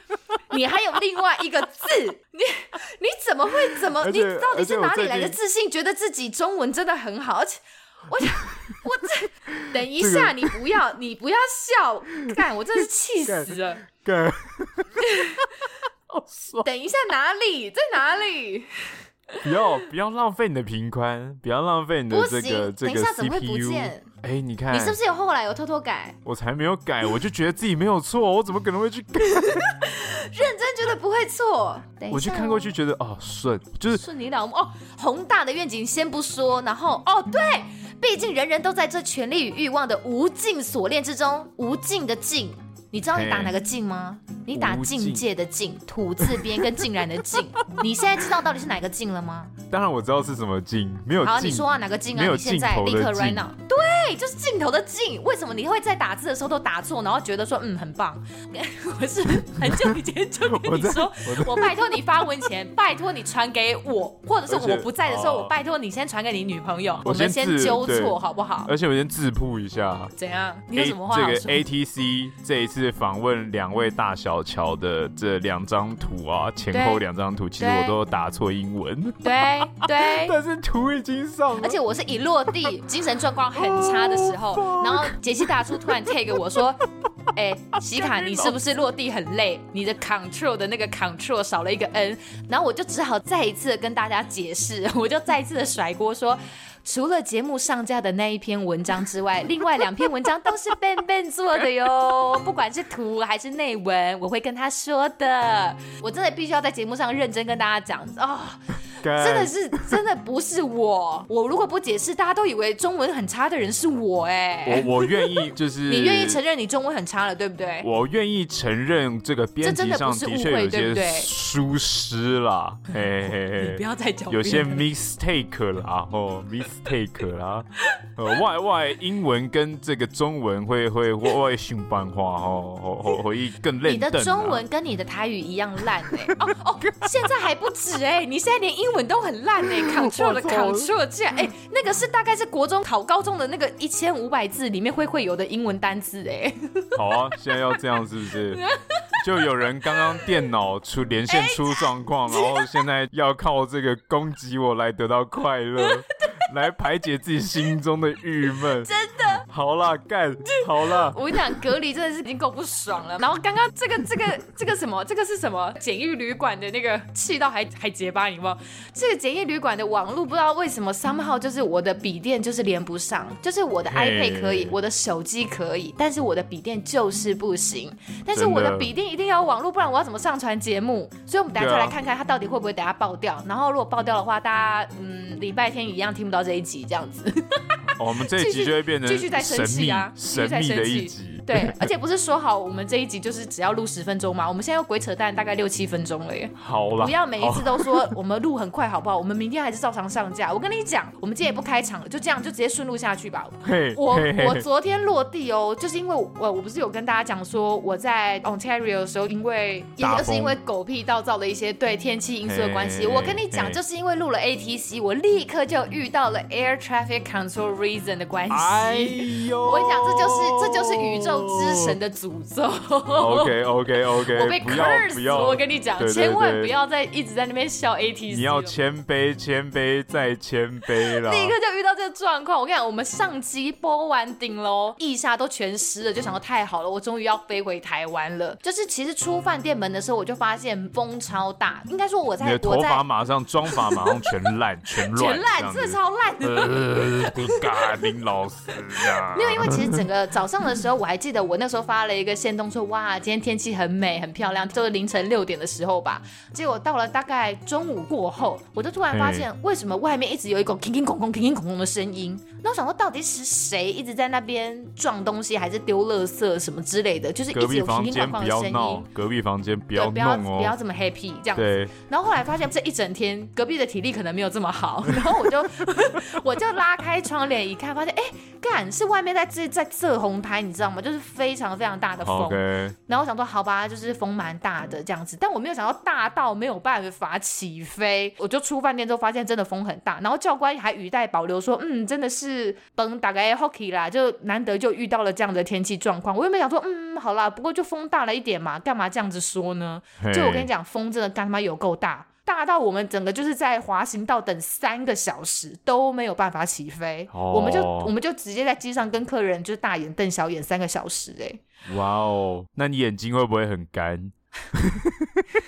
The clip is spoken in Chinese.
你还有另外一个字， 你你怎么会怎么而你且到底是哪里来而且我的最近自信，觉得自己中文真的很好，而且。我 我这等一下，你不要你不要 笑，干我真是气死了！干，好爽！等一下哪里在哪里？不要不要浪费你的平宽，不要浪费你的不这个行这等一个下怎么会不 CPU 见。哎，你看，你是不是有后来有偷偷改？我才没有改，我就觉得自己没有错，我怎么可能会去改？认真觉得不会错。等一下我去看过去觉得哦顺，就是顺你老母哦，宏大的愿景先不说，然后哦对，毕竟人人都在这权力与欲望的无尽锁链之中，无尽的尽，你知道你打哪个尽吗？你打无尽境界的境，土字边跟竟然的 竟，你现在知道到底是哪个境了吗？当然我知道是什么劲，没有好，劲你说啊，哪个境啊？没有你现在尽头立的刻 right 尽 now，对，就是镜头的镜。为什么你会在打字的时候都打错，然后觉得说嗯很棒？ 我是很久以前就跟 我你在说，我拜托你发文前， 拜托你传给我，或者是而且我不在的时候，哦我拜托你先传给你女朋友，我我们先先自纠对错好不好？而且我先自曝一下，怎样？你有 A 什么话好这说？个 ATC 这一次访问两位大小乔的这两张图啊，前后两张图，其实对我都打错英文，对 对。但是图已经上了而。且我是一落地，精神状况很差的时候，然后杰西大叔突然 take 我说：“哎、西卡，你是不是落地很累？你的 control 的那个 control 少了一个 n。”然后我就只好再一次的跟大家解释， 我就再一次的甩锅说。除了节目上架的那一篇文章之外，另外两篇文章都是 Ben Ben 做的哟，不管是图还是内文，我会跟他说的。我真的必须要在节目上认真跟大家讲哦，干真的是，真的不是我。我如果不解释，大家都以为中文很差的人是我哎、 我我愿意，就是你愿意承认你中文很差了，对不对？我愿意承认这个编辑上这真的不是误的会确对不有些对疏失 啦，嘿嘿不嘿。要再狡辩了。有些 mistake 啦，哦，mistake 啦， 呃，外外英文跟这个中文会会外外性半化哦，哦哦，会更认你的中文跟你的台语一样烂哎、哦哦，现在还不止哎、你现在连英文都很烂 哎、c t r l 了 Ctrl 这样哎、那个是大概是国中考高中的那个一千五百字里面会会有的英文单字哎、 好啊，现在要这样是不是？就有人刚刚电脑出连线出状况，哎然后现在要靠这个攻击我来得到快 乐，来排解自己心中的郁闷。真的，好啦，干，好 啦，我跟你讲，隔离真的是已经够不爽了。然后刚刚这个这个这个什么，这个是什么？简易旅馆的那个气到还还结巴，你有没有？这个简易旅馆的网络不知道为什么 somehow 就是我的笔电就是连不上，就是我的嘿 iPad 可以，我的手机可以，但是我的笔电就是不行。但是我的真的笔电一定要有网络，不然我要怎么上传节目？所以我们等一下对再啊来看看它到底会不会等一下爆掉。然后如果爆掉的话，大家嗯礼拜天一样听不到这一集这样子。哦我们这一继续集就会变成继续在神生气秘啊，继续神在秘生的一气集。。对，而且不是说好我们这一集就是只要录十分钟吗？我们现在又鬼扯淡，大概六七分钟了耶。好啦，不要每一次好都说我们录很快好不好？我们明天还是照常上架。我跟你讲，我们今天也不开场了，就这样就直接顺路下去吧。嘿，我嘿嘿我昨天落地哦，就是因为我我不是有跟大家讲说我在 Ontario 的时候，因为也大就风是因为狗屁道造的一些对天气因素的关系，嘿我跟你讲，嘿就是因为录了 ATC，我立刻就遇到了 Air Traffic Control Reason 的关系。哎呦，我跟你讲，这就是这就是宇宙之神的诅咒。 OK OK OK， 我被不要 curse，不了要，我跟你讲，对对千万对不要再一直在那边笑 ATC 了。你要谦卑，谦卑再谦卑啦。立刻就遇到这个状况。我跟你讲，我们上集播完顶楼，腋下都全湿了，就想说太好了，我终于要飞回台湾了。就是其实出饭店门的时候，我就发现风超大，应该说我你在的我头在发马上 妆发马上全烂，全乱，全烂，真这样的子超烂的。呃，不敢，林老师啊， 没有，因为其实整个早上的时候，我还记得我那时候发了一个线动说，哇，今天天气很美，很漂亮，就是凌晨六点的时候吧。结果到了大概中午过后，我就突然发现，为什么外面一直有一种叮叮孔孔、叮叮孔孔的声音？那我想说，到底是谁一直在那边撞东西，还是丢垃圾什么之类的？就是一隔直壁有叮房叮哐间哐不的要声闹音。，隔壁房间不对，要不要弄不要哦，这么 happy 这样子。对，然后后来发现这一整天隔壁的体力可能没有这么好，然后我就 我就拉开窗帘一看，发现哎，干是外面在这在射红拍，你知道吗？就是非常非常大的风。好 OK，然后我想说，好吧，就是风蛮大的这样子，但我没有想到大到没有办法起飞，我就出饭店之后发现真的风很大，然后教官还语带保留说，嗯，真的是崩大概 hockey 啦，就难得就遇到了这样的天气状况，我原本想说，嗯，好啦，不过就风大了一点嘛，干嘛这样子说呢？就我跟你讲，讲，风真的干他妈有够大，大到我们整个就是在滑行道等三个小时都没有办法起飞，哦我们就我们就直接在机上跟客人就是大眼瞪小眼三个小时、哇哦，那你眼睛会不会很干哎，